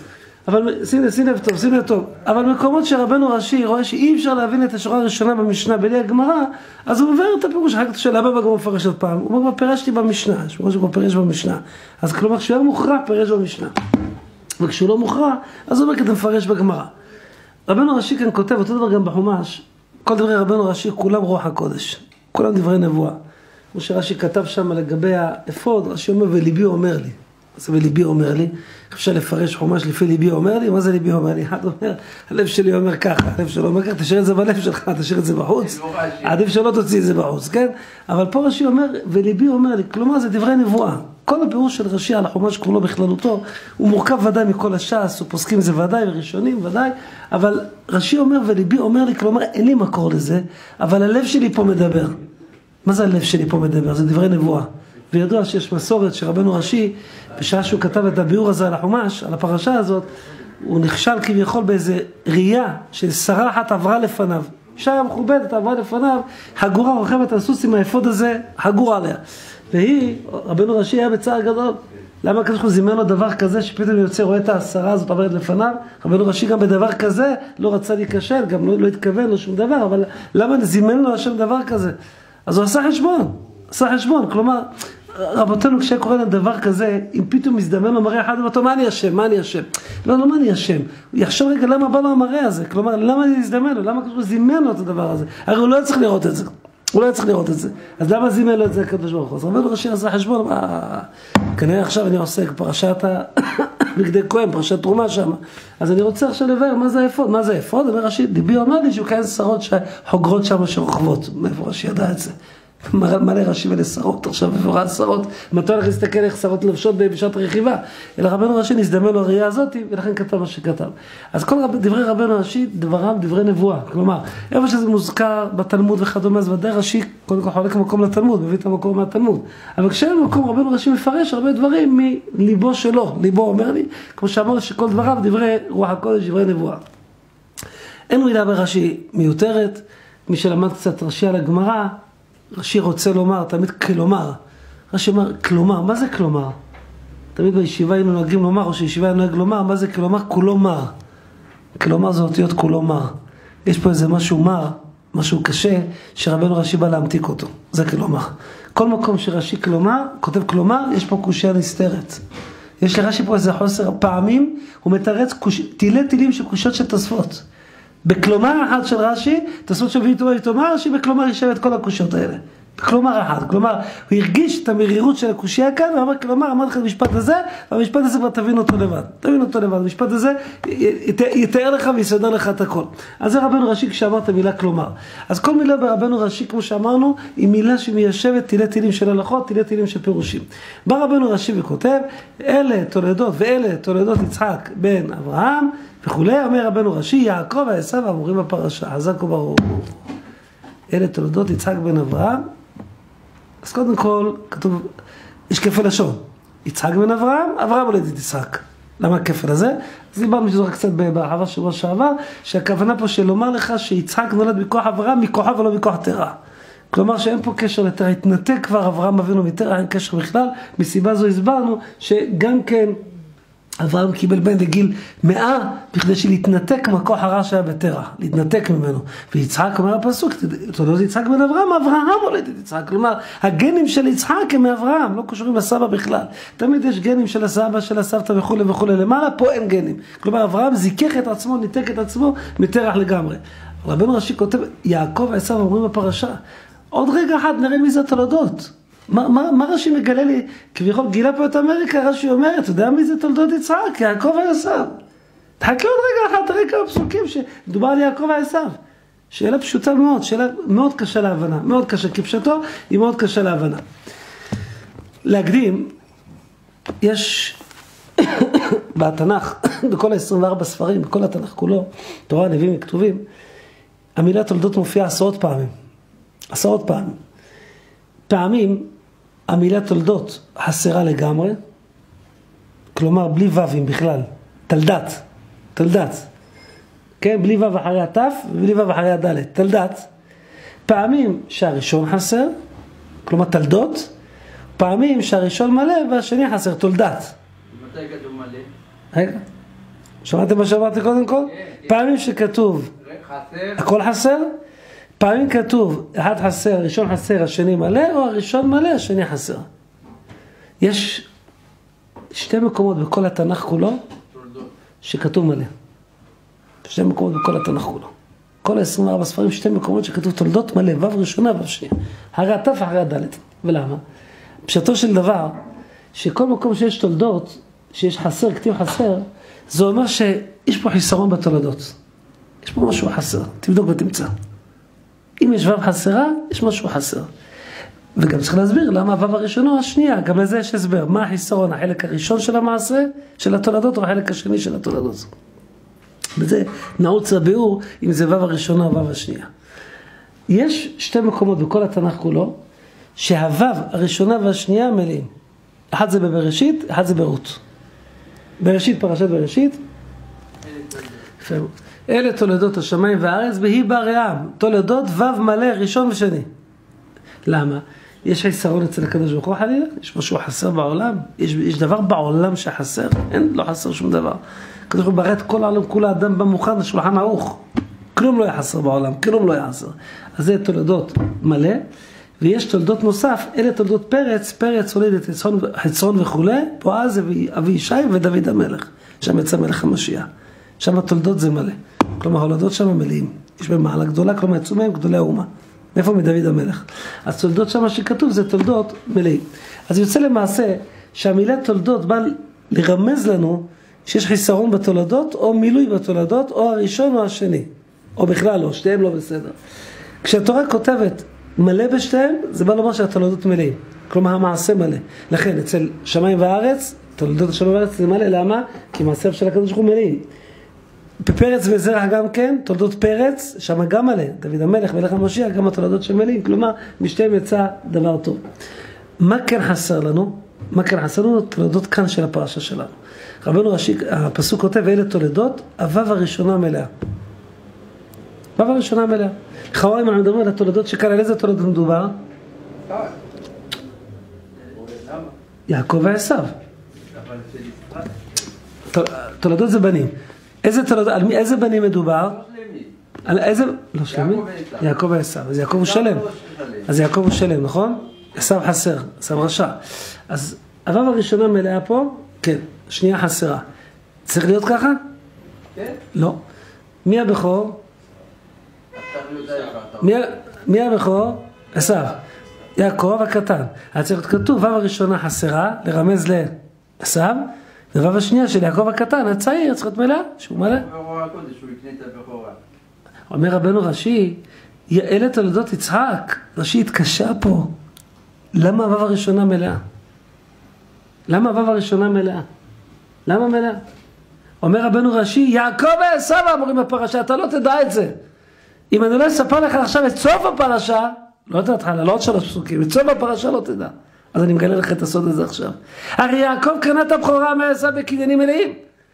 אבל שים שים לב טוב, שים לב טוב. אבל מקומות שרבנו ראשי רואה שאי אפשר להבין את השורה הראשונה במשנה בלי הגמרא, אז הוא מבאר את הפירוש, אחר כך אתה שואל, למה בגמרא מפרש עוד פעם? הוא אומר, פירשתי במשנה, שהוא כבר פירש במשנה. אז כלומר, כשהוא היה מוכרע, פירש במשנה. וכשהוא לא מוכרע, אז הוא אומר, כי אתה מפרש בגמרא. רבנו ראשי כאן כותב, אותו דבר גם בחומש, כל דברי רבנו ראשי, כולם רוח הקודש. כולם דברי נבואה. כמו שרש"י כתב שם לגבי האפוד, רש"י אומר, וליבי אומר לי. זה וליבי אומר לי, איך אפשר לפרש חומש לפי ליבי אומר לי? מה זה ליבי אומר לי? אחד אומר, הלב שלי אומר ככה, הלב שלו אומר ככה, תשאיר את זה בלב שלך, תשאיר את זה בחוץ. עדיף שלא תוציא את זה בחוץ, כן? אבל פה רש"י אומר, וליבי אומר לי, כלומר זה דברי נבואה. כל הפירוש של רש"י על החומש כולו בכללותו, הוא מורכב ודאי מכל הש"ס, הוא פוסקים זה ודאי, וראשונים ודאי, אבל רש"י אומר, וליבי אומר לי, כלומר אין לי מקור לזה, אבל הלב שלי פה מדבר. מה זה הלב שלי פה מדבר? זה דברי נבואה. וידוע שיש מסורת שרבנו ראשי, בשעה שהוא כתב את הביאור הזה על החומש, על הפרשה הזאת, הוא נכשל כביכול באיזה ראייה של שרה אחת עברה לפניו. אישה מכובדת עברה לפניו, הגורה רוכבת על סוס עם האפוד הזה, הגור עליה. והיא, רבנו ראשי היה בצער גדול. למה הקדוש ברוך הוא זימן לו דבר כזה שפתאום יוצא רואה את השרה הזאת עוברת לפניו? רבנו ראשי גם בדבר כזה לא רצה להיכשל, גם לא, לא התכוון, לא שום דבר, אבל למה זימן לו השם דבר כזה? אז הוא עשה חשבון, עשה חשבון, כלומר, רבותינו כשהיה קורה להם דבר כזה, אם פתאום מזדמן לו מראה אחד, אומר, מה אני אשם, מה אני אשם? לא, לא מה אני אשם, הוא יחשוב רגע למה בא לו המראה הזה, כלומר, למה זה הזדמן לו, למה הוא זימן לו את הדבר הזה? הרי הוא לא היה צריך לראות את זה, הוא לא היה צריך לראות את זה, אז למה זימן לו את זה הקדוש ברוך הוא? אז רבנו ראשי עשה חשבון, כנראה עכשיו אני עוסק פרשת בגדי כהן, פרשת תרומה שם, אז אני רוצה עכשיו לבאר מה זה האפוד, מה זה האפוד? אומר ראשי, דיבי אומר לי שהוא כאלה שרות שחוגרות שם שרוכבות, מאיפה ראשי ידע את זה? מלא ראשי מלא שרות, עכשיו ראה שרות, מתי הולך להסתכל איך שרות לבשות בשעת רכיבה, אלא רבנו ראשי נזדמן לו הראייה הזאת, ולכן כתב מה שכתב. אז כל רב, דברי רבנו ראשי, דבריו דברי נבואה, כלומר, איפה שזה מוזכר בתלמוד וכדומה, אז ודאי ראשי קודם כל חולק מקום לתלמוד, מביא את המקום מהתלמוד. אבל כשאין מקום, רבנו ראשי מפרש הרבה דברים מליבו שלו. ליבו אומר לי, כמו שאמרנו שכל דבריו דברי רוח הקודש, דברי נבואה. אין מילה ברש"י מיותרת. מי שלמד קצת רש"י על הגמרא, רש"י רוצה לומר, תמיד כלומר. רש"י אומר, כלומר, מה זה כלומר? תמיד בישיבה היינו נוהגים לומר, או שישיבה היינו נוהג לומר, מה זה כלומר? כולו מר. כלומר זה אותיות כולו מר. יש פה איזה משהו מר, משהו קשה, שרבנו רש"י בא להמתיק אותו. זה כלומר. כל מקום שרש"י כלומר, כותב כלומר, יש פה קושייה נסתרת. יש לרש"י פה איזה חוסר, פעמים הוא מתרץ קוש... תילי תילים של קושיות של תוספות. בכלומר אחד של רש"י, של ויתומר ויתומר, רש"י בכלומר יישב את כל הקושיות האלה. כלומר אחד, כלומר, הוא הרגיש את המרירות של הקושייה כאן, ואמר, כלומר, אמרתי לך את המשפט הזה, והמשפט הזה כבר תבין אותו לבד, תבין אותו לבד, המשפט הזה יתאר לך ויסדר לך את הכל. אז זה רבנו ראשי כשאמר את המילה כלומר. אז כל מילה ברבנו ראשי, כמו שאמרנו, היא מילה שמיישבת תילי תילים של הלכות, תילי תילים של פירושים. בא רבנו ראשי וכותב, אלה תולדות ואלה תולדות יצחק בן אברהם וכולי, אומר רבנו ראשי, יעקב ועשיו אמורים בפרשה, חזק וברור. אלה תולדות יצחק בן אברהם אז קודם כל, כתוב, יש כפל לשון. יצחק בן אברהם, אברהם הולד את יצחק. למה הכפל הזה? אז דיברנו שזה קצת בהרחבה שבוע שעבר, שהכוונה פה של לומר לך שיצחק נולד מכוח אברהם, מכוחה ולא מכוח תרע. כלומר שאין פה קשר לתרע, התנתק כבר אברהם אבינו מתרע, אין קשר בכלל. מסיבה זו הסברנו שגם כן אברהם קיבל בן לגיל מאה בכדי שלהתנתק מהכוח הרע שהיה בטרח, להתנתק ממנו. ויצחק אומר הפסוק, תולדות יצחק בן אברהם, אברהם הולד את יצחק. כלומר, הגנים של יצחק הם מאברהם, לא קשורים לסבא בכלל. תמיד יש גנים של הסבא, של הסבתא וכולי וכולי למעלה, פה אין גנים. כלומר, אברהם זיכך את עצמו, ניתק את עצמו מטרח לגמרי. רבנו ראשי כותב, יעקב ועשיו אומרים בפרשה, עוד רגע אחד נראה מי זה התולדות. מה, מה, מה רש"י מגלה לי? כביכול גילה פה את אמריקה, רש"י אומר, אתה יודע מי זה תולדות יצחק? יעקב ועשיו. תחכה עוד רגע אחד, תראה כמה פסוקים שמדובר על יעקב ועשיו. שאלה פשוטה מאוד, שאלה מאוד קשה להבנה, מאוד קשה, כפשטו היא מאוד קשה להבנה. להקדים, יש בתנ"ך, בכל ה-24 ספרים, בכל התנ"ך כולו, תורה, נביאים וכתובים, המילה תולדות מופיעה עשרות פעמים. עשרות פעמים. פעמים המילה תולדות חסרה לגמרי, כלומר בלי ו"ים בכלל, תלדת, תלדת, כן, בלי ו"ו אחרי הת' ובלי ו"ו אחרי הד', תלדת. פעמים שהראשון חסר, כלומר תלדות, פעמים שהראשון מלא והשני חסר, תולדת. מתי כתוב מלא? רגע, שמעתם מה שאמרתי קודם כל? כן, כן. פעמים שכתוב חסר, הכל חסר, פעמים כתוב, אחד חסר, הראשון חסר, השני מלא, או הראשון מלא, השני חסר. יש שתי מקומות בכל התנ"ך כולו. שכתוב מלא. שתי מקומות בכל התנ"ך כולו. כל ה-24 ספרים, שתי מקומות שכתוב תולדות מלא, ו' ראשונה, ו' שנייה. הרי הת' אחרי הד'. ולמה? פשטו של דבר, שכל מקום שיש תולדות, שיש חסר, כתיב חסר, זה אומר שיש פה חיסרון בתולדות. יש פה משהו חסר, תבדוק ותמצא. אם יש ו' חסרה, יש משהו חסר. וגם צריך להסביר למה הו' הראשונה או השנייה, גם לזה יש הסבר. מה החיסרון, החלק הראשון של המעשה, של התולדות, או החלק השני של התולדות. וזה נעוץ הביאור אם זה ו' הראשונה או ו' השנייה. יש שתי מקומות בכל התנ"ך כולו, שהו' הראשונה והשנייה מלאים. אחד זה בבראשית, אחד זה ברות. בראשית, פרשת בראשית, יפה מאוד. אלה תולדות השמיים והארץ, והיא בראם. תולדות ו' מלא, ראשון ושני. למה? יש חיסרון אצל הקדוש ברוך הוא חלילה? יש משהו חסר בעולם? יש, יש דבר בעולם שחסר? אין, לא חסר שום דבר. הקדוש ברוך הוא ברא את כל העולם, כל האדם בא מוכן, השולחן ערוך. כלום לא היה בעולם, כלום לא היה. אז זה תולדות מלא, ויש תולדות נוסף, אלה תולדות פרץ, פרץ הוליד את חצרון, חצרון וכולי, בועז אבי ישי ודוד המלך, שם יצא מלך המשיח. שם התולדות זה מלא. כלומר, הולדות שם מלאים. יש בהם מעלה גדולה, כלומר יצאו מהם גדולי האומה. מאיפה? מדוד המלך. אז תולדות שם שכתוב זה תולדות מלאים. אז יוצא למעשה שהמילה תולדות באה לרמז לנו שיש חיסרון בתולדות, או מילוי בתולדות, או הראשון או השני. או בכלל לא, שתיהם לא בסדר. כשהתורה כותבת מלא בשתיהם, זה בא לומר שהתולדות מלאים. כלומר, המעשה מלא. לכן, אצל שמיים וארץ, תולדות השמיים וארץ זה מלא, למה? כי מעשיו של הקדוש ברוך הוא מלאים. בפרץ וזרע גם כן, תולדות פרץ, שם גם מלא, דוד המלך, מלך המשיח, גם התולדות של מלאים, כלומר, משתיהם יצא דבר טוב. מה כן חסר לנו? מה כן חסר לנו? תולדות כאן של הפרשה שלנו. רבנו ראשי, הפסוק כותב, ואלה תולדות, הוו הראשונה מלאה. וו הראשונה מלאה. לכאורה אם אנחנו מדברים על התולדות שכאן, על איזה תולדות מדובר? יעקב ועשיו. תולדות זה בנים. איזה תולדות, על איזה בנים מדובר? לא. על איזה, לא שלמי? יעקב ועשיו. אז יעקב הוא שלם. אז יעקב הוא שלם, נכון? עשיו חסר, עשיו רשע. אז הוו הראשונה מלאה פה, כן, שנייה חסרה. צריך להיות ככה? כן? לא. מי הבכור? מי, הבכור? עשיו. יעקב הקטן. היה צריך להיות כתוב, וו הראשונה חסרה, לרמז לעשיו, ווו השנייה של יעקב הקטן, הצעיר, צריך להיות מלאה, שהוא מלא. את. אומר רבנו רש"י, אלה תולדות יצחק, רש"י התקשה פה. למה הוו הראשונה מלאה? למה הוו הראשונה מלאה? למה מלאה? אומר רבנו רש"י, יעקב ועשיו אמורים בפרשה, אתה לא תדע את זה. אם אני לא אספר לך עכשיו את סוף הפרשה, לא את ההתחלה, לא עוד שלוש פסוקים, את סוף הפרשה לא תדע. אז אני מגלה לך את הסוד הזה עכשיו. הרי יעקב קנה את הבכורה מעשיו בקניינים מלאים.